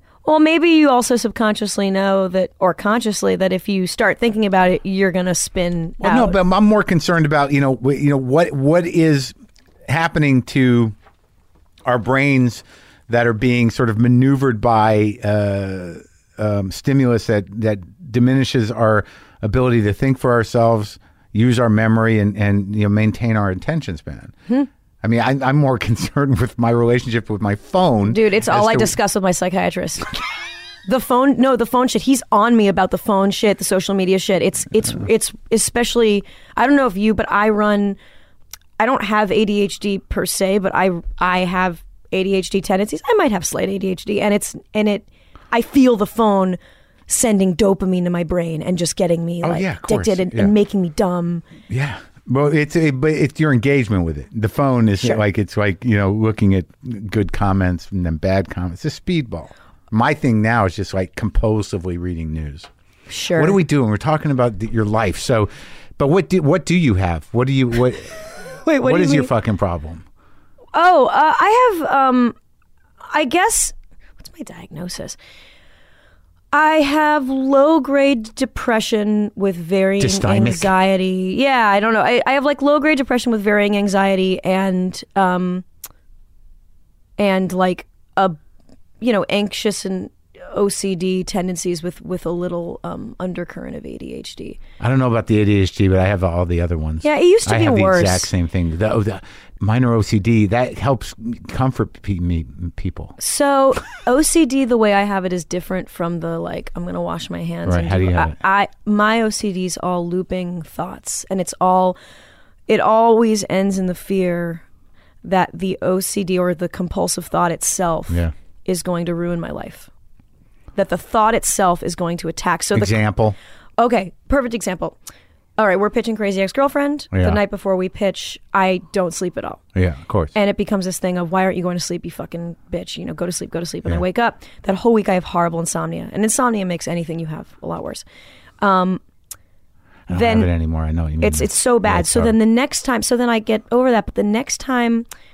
Well, maybe you also subconsciously know that or consciously that if you start thinking about it, you're going to spin Well, out. no, but I'm- I'm more concerned about you know wh- you know what what is happening to our brains that are being sort of maneuvered by uh, um, stimulus that that diminishes our ability to think for ourselves, use our memory, and and you know maintain our attention span. Hmm. I mean, I, I'm more concerned with my relationship with my phone, Dude, it's as all I to- discuss with my psychiatrist. the phone, no, the phone shit. He's on me about the phone shit, the social media shit. It's it's it's especially. I don't know if you, but I run. I don't have ADHD per se, but I I have ADHD tendencies. I might have slight ADHD, and it's and it. I feel the phone sending dopamine to my brain and just getting me like Oh, yeah, of course. addicted and, Yeah. and making me dumb. Yeah. Well, it's a, but it's your engagement with it. The phone is like it's like you know looking at good comments and then bad comments. It's a speedball. My thing now is just like compulsively reading news. Sure. What are we doing? We're talking about the, your life. So, but what do what do you have? What do you what? Wait, what what, do you is your mean? fucking problem? Oh, uh, I have. Um, I guess what's my diagnosis? I have low grade depression with varying Dysthymic? anxiety. Yeah, I don't know. I, I have like low grade depression with varying anxiety and um and like a you know anxious and OCD tendencies with with a little um undercurrent of ADHD. I don't know about the ADHD, but I have all the other ones. Yeah, it used to I be have worse. the exact same thing. The, oh, the minor OCD that helps comfort pe- me people. So OCD, the way I have it, is different from the like I'm gonna wash my hands. Right, and how do you have I, it? I my OCD's all looping thoughts, and it's all it always ends in the fear that the OCD or the compulsive thought itself Yeah. is going to ruin my life. That the thought itself is going to attack. So the Example. Okay, perfect example. All right, we're pitching Crazy Ex Girlfriend. Yeah. The night before we pitch, I don't sleep at all. Yeah, of course. And it becomes this thing of why aren't you going to sleep, you fucking bitch? You know, go to sleep, go to sleep. And Yeah. I wake up. That whole week I have horrible insomnia. And insomnia makes anything you have a lot worse. Um, I don't then have it anymore. I know what you mean. it's it's so bad. so then the next time so then I get over that, but the next time